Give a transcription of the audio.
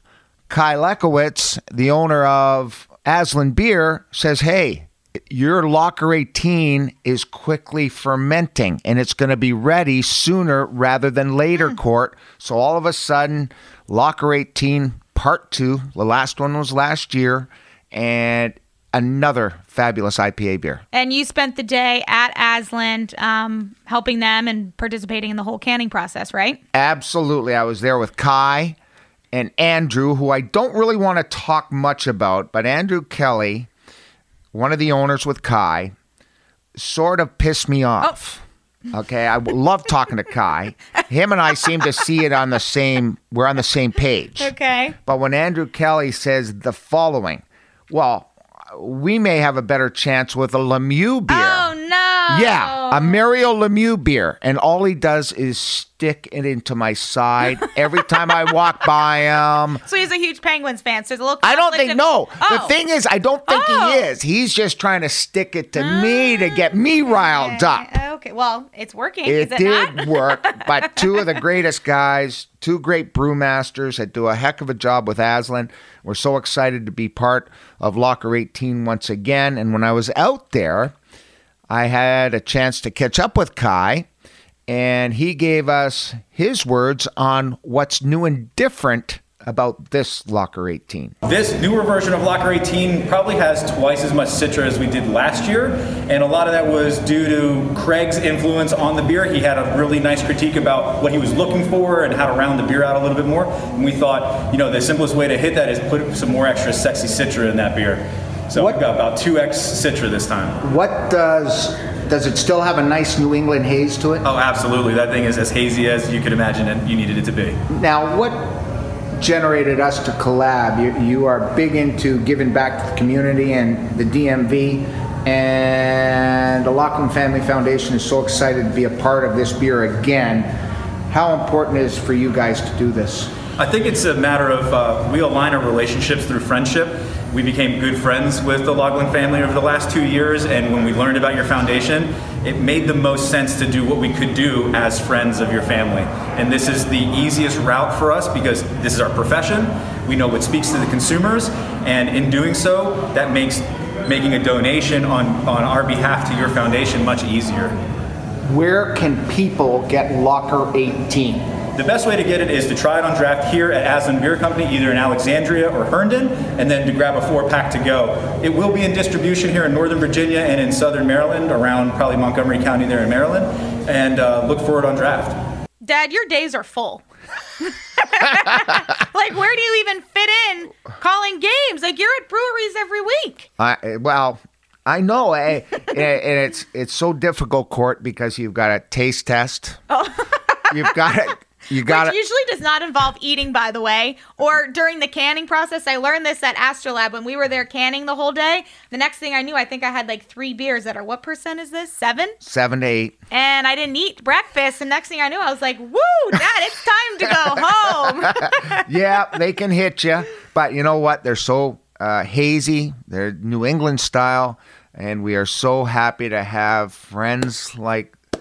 Kai Leszkowicz, the owner of Aslin Beer, says, "Hey." Your locker 18 is quickly fermenting and it's going to be ready sooner rather than later, court. So all of a sudden, locker 18 part two, the last one was last year, and another fabulous IPA beer. And you spent the day at Asland um, helping them and participating in the whole canning process, right? Absolutely. I was there with Kai and Andrew, who I don't really want to talk much about, but Andrew Kelly, one of the owners with Kai, sort of pissed me off. Okay, I love talking to Kai. Him and I seem to see it on the same. We're on the same page. Okay. But when Andrew Kelly says the following, well, we may have a better chance with a Lemieux beer. Oh. Yeah, a Mario Lemieux beer, and all he does is stick it into my side every time I walk by him. So he's a huge Penguins fan. So there's a little. I don't think of- no. Oh. The thing is, I don't think Oh. he is. He's just trying to stick it to me to ah, get me riled up. Okay. okay. Well, it's working. It, it did not? work, but two of the greatest guys, two great brewmasters that do a heck of a job with Aslin. We're so excited to be part of Locker 18 once again. And when I was out there, I had a chance to catch up with Kai, and he gave us his words on what's new and different about this Locker 18. This newer version of Locker 18 probably has twice as much Citra as we did last year, and a lot of that was due to Craig's influence on the beer. He had a really nice critique about what he was looking for and how to round the beer out a little bit more. And we thought, you know, the simplest way to hit that is put some more extra sexy Citra in that beer. So What- we've got about 2x Citra this time. What does does it still have a nice New England haze to it? Oh, absolutely. That thing is as hazy as you could imagine it, you needed it to be. Now, what generated us to collab? You, you are big into giving back to the community and the DMV, and the Laughlin Family Foundation is so excited to be a part of this beer again. How important is for you guys to do this? I think it's a matter of uh, we align our relationships through friendship. We became good friends with the Laughlin family over the last two years, and when we learned about your foundation, it made the most sense to do what we could do as friends of your family. And this is the easiest route for us because this is our profession. We know what speaks to the consumers, and in doing so, that makes making a donation on, on our behalf to your foundation much easier. Where can people get Locker 18? The best way to get it is to try it on draft here at Aslin Beer Company, either in Alexandria or Herndon, and then to grab a four pack to go. It will be in distribution here in Northern Virginia and in Southern Maryland, around probably Montgomery County there in Maryland, and uh, look for it on draft. Dad, your days are full. like, where do you even fit in calling games? Like, you're at breweries every week. I well, I know, eh, and and it's it's so difficult, Court, because you've got a taste test. oh. You've got it. You got Which it. usually does not involve eating, by the way. Or during the canning process, I learned this at Astrolab when we were there canning the whole day. The next thing I knew, I think I had like three beers that are what percent is this? Seven? Seven to eight. And I didn't eat breakfast. And next thing I knew, I was like, "Woo, Dad, it's time to go home." yeah, they can hit you, but you know what? They're so uh, hazy. They're New England style, and we are so happy to have friends like